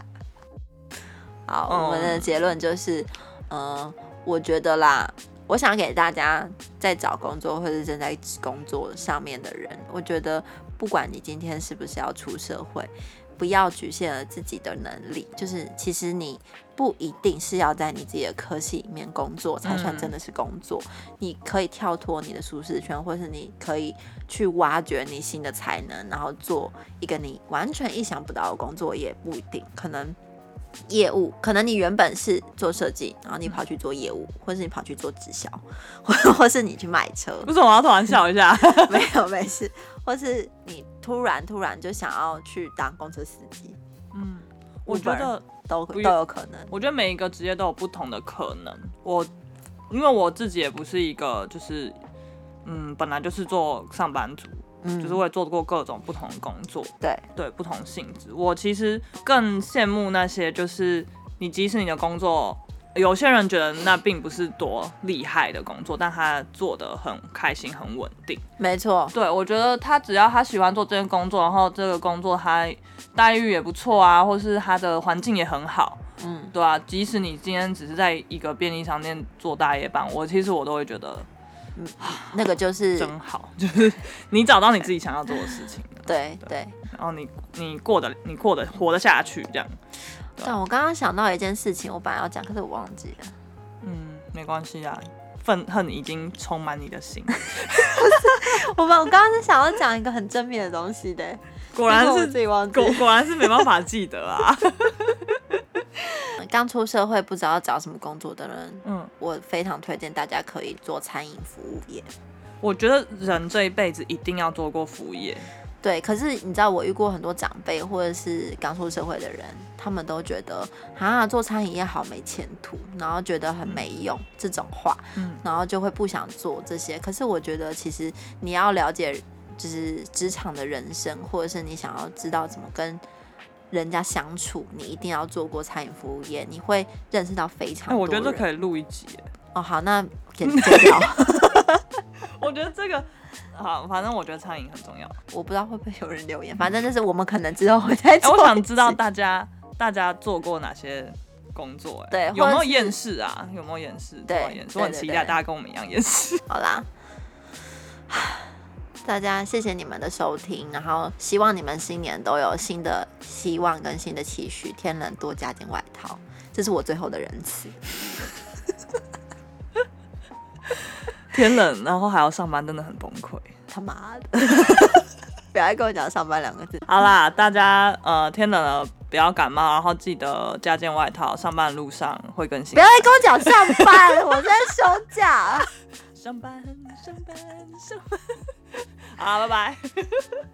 好，我们的结论就是，嗯、呃，我觉得啦，我想给大家在找工作或者正在工作上面的人，我觉得不管你今天是不是要出社会。不要局限了自己的能力，就是其实你不一定是要在你自己的科系里面工作才算真的是工作，嗯、你可以跳脱你的舒适圈，或是你可以去挖掘你新的才能，然后做一个你完全意想不到的工作，也不一定可能。业务可能你原本是做设计，然后你跑去做业务，或是你跑去做直销，或或是你去卖车。为什么我要突然笑一下？没有没事，或是你突然突然就想要去当公车司机。嗯，我觉得都都有可能。我觉得每一个职业都有不同的可能。我因为我自己也不是一个就是嗯，本来就是做上班族。嗯，就是我也做过各种不同的工作，对对，不同性质。我其实更羡慕那些，就是你即使你的工作，有些人觉得那并不是多厉害的工作，但他做的很开心、很稳定。没错，对，我觉得他只要他喜欢做这件工作，然后这个工作他待遇也不错啊，或是他的环境也很好，嗯，对啊，即使你今天只是在一个便利商店做大夜班，我其实我都会觉得。嗯，那个就是 真好，就是你找到你自己想要做的事情。对对，对，然后你你过得你过得活得下去这样。但我刚刚想到一件事情，我本来要讲，可是我忘记了。嗯，没关系啊，愤恨已经充满你的心。我们我刚刚是想要讲一个很正面的东西的，果然是自己忘记，果果然是没办法记得啊。刚出社会不知道找什么工作的人，嗯，我非常推荐大家可以做餐饮服务业。我觉得人这一辈子一定要做过服务业。对，可是你知道，我遇过很多长辈或者是刚出社会的人，他们都觉得啊，做餐饮业好没前途，然后觉得很没用、嗯、这种话，嗯，然后就会不想做这些。可是我觉得，其实你要了解，就是职场的人生，或者是你想要知道怎么跟。人家相处，你一定要做过餐饮服务业，你会认识到非常多。哎，我觉得这可以录一集。哦，好，那剪剪掉。我觉得这个好，反正我觉得餐饮很重要。我不知道会不会有人留言，反正就是我们可能之后会再做。我想知道大家大家做过哪些工作？哎，对，有没有厌世啊？有没有厌世？对，我很期待大家跟我们一样厌世。好啦。大家谢谢你们的收听，然后希望你们新年都有新的希望跟新的期许。天冷多加件外套，这是我最后的仁慈。天冷，然后还要上班，真的很崩溃。他妈的！不要跟我讲上班两个字。好啦，大家呃，天冷了不要感冒，然后记得加件外套。上班路上会更新。不要再跟我讲上班，我在休假。上班，上班，上班。好，拜拜，